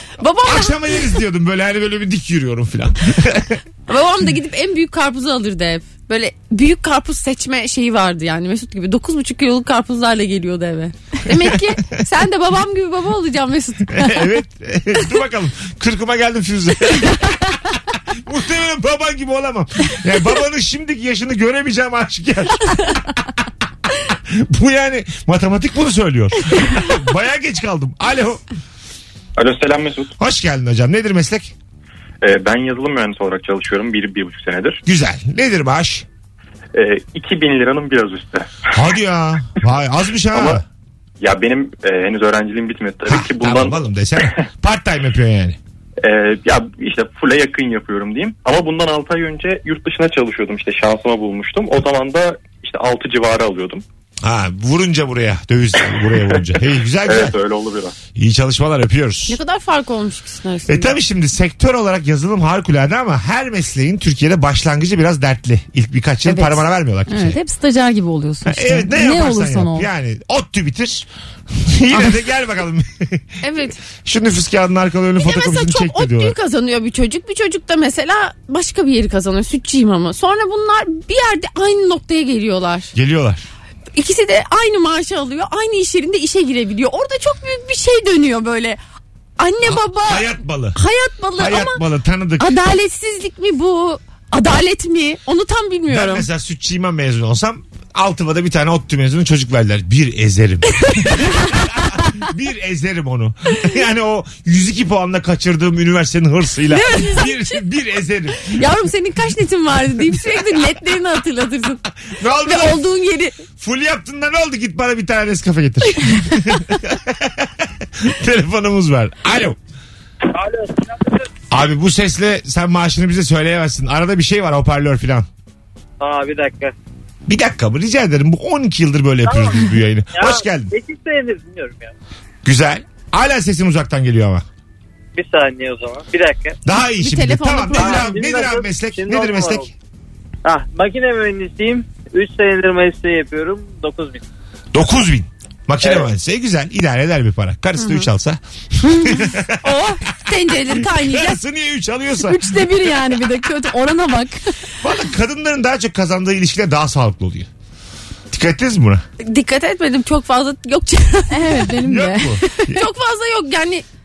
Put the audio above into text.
Babam da, Akşama yeriz diyordum böyle hani böyle bir dik yürüyorum falan. babam da gidip en büyük karpuzu alırdı hep. Böyle büyük karpuz seçme şeyi vardı yani Mesut gibi. 9,5 kiloluk karpuzlarla geliyordu eve. Demek ki sen de babam gibi baba olacaksın Mesut. evet. Dur bakalım. Kırkıma geldim Firuze. Muhtemelen baban gibi olamam. Yani babanın şimdiki yaşını göremeyeceğim aşikar. Bu yani matematik bunu söylüyor. Baya geç kaldım. Alo. Alo selam Mesut. Hoş geldin hocam. Nedir meslek? Ee, ben yazılım mühendisi olarak çalışıyorum. Bir, bir buçuk senedir. Güzel. Nedir maaş? Ee, 2000 liranın biraz üstü. Hadi ya. Vay azmış ha. Ama ya benim e, henüz öğrenciliğim bitmedi. Tabii ki bundan Tamam oğlum desene. Part time yapıyorsun yani. e, ya işte full'e yakın yapıyorum diyeyim. Ama bundan 6 ay önce yurt dışına çalışıyordum. işte şansıma bulmuştum. O zaman da işte 6 civarı alıyordum. Ha vurunca buraya. Döviz buraya vurunca. Hey, güzel güzel. Evet öyle oldu biraz. İyi çalışmalar öpüyoruz. ne kadar fark olmuş ikisinin arasında. E tabi şimdi sektör olarak yazılım harikulade ama her mesleğin Türkiye'de başlangıcı biraz dertli. İlk birkaç yıl Evet. para bana vermiyorlar kimseye. Evet, hep stajyer gibi oluyorsun işte. şey. Evet, ne, ne yaparsan olursan yap. ol. Yani ODTÜ bitir. Yine de gel bakalım. Evet. Şu nüfus kağıdının arkalı önlü Bir de mesela fotokopisini çok çekti otluyu diyorlar. kazanıyor bir çocuk. Bir çocuk da mesela başka bir yeri kazanıyor. Sütçüyüm ama. Sonra bunlar bir yerde aynı noktaya geliyorlar. Geliyorlar. İkisi de aynı maaşı alıyor. Aynı iş yerinde işe girebiliyor. Orada çok büyük bir şey dönüyor böyle. Anne baba hayat, Hayat balı. balı Hayat ama balı tanıdık. adaletsizlik mi bu? Adalet mi? Onu tam Ben bilmiyorum. mesela sütçü imam mezun olsam altıma da bir tane ODTÜ mezunu çocuk verdiler. Bir ezerim. bir ezerim onu. Yani o 102 puanla kaçırdığım üniversitenin hırsıyla. bir, bir ezerim. Yavrum senin kaç netin vardı deyip sürekli netlerini hatırlatırsın. Ne oldu? Ve olduğun yeri Full yaptın da ne oldu? Git bana bir tane Nescafe getir. Telefonumuz var. Alo. Alo. Abi bu sesle sen maaşını bize söyleyemezsin. Arada bir şey var hoparlör falan. Aa bir dakika. Bir dakika mı? Rica ederim. Bu 12 yıldır böyle yapıyoruz biz bu yayını. Hoş geldin. Eşit sayılır bilmiyorum ya. Güzel. Hala sesin uzaktan geliyor ama. Bir saniye o zaman. Bir dakika. Daha iyi Bir şimdi. Tamam. telefonla problem. Nedir abi, Şimdi nedir abi nasıl- meslek? şimdi Nedir nasıl meslek? var Ah makine mühendisiyim. 3 senedir mesleği yapıyorum. 9000. 9000. Makine Evet. mühendisi. Güzel. İdare eder bir para. Karısı da 3 alsa. o oh, tencereleri kaynayacak. Karısı niye 3 alıyorsa? Üçte bir yani bir de kötü orana bak. Valla kadınların daha çok kazandığı ilişkiler daha sağlıklı oluyor. Dikkat ettiniz mi buna? Dikkat etmedim çok fazla yok. Evet benim Yok de. mu? çok fazla yok yani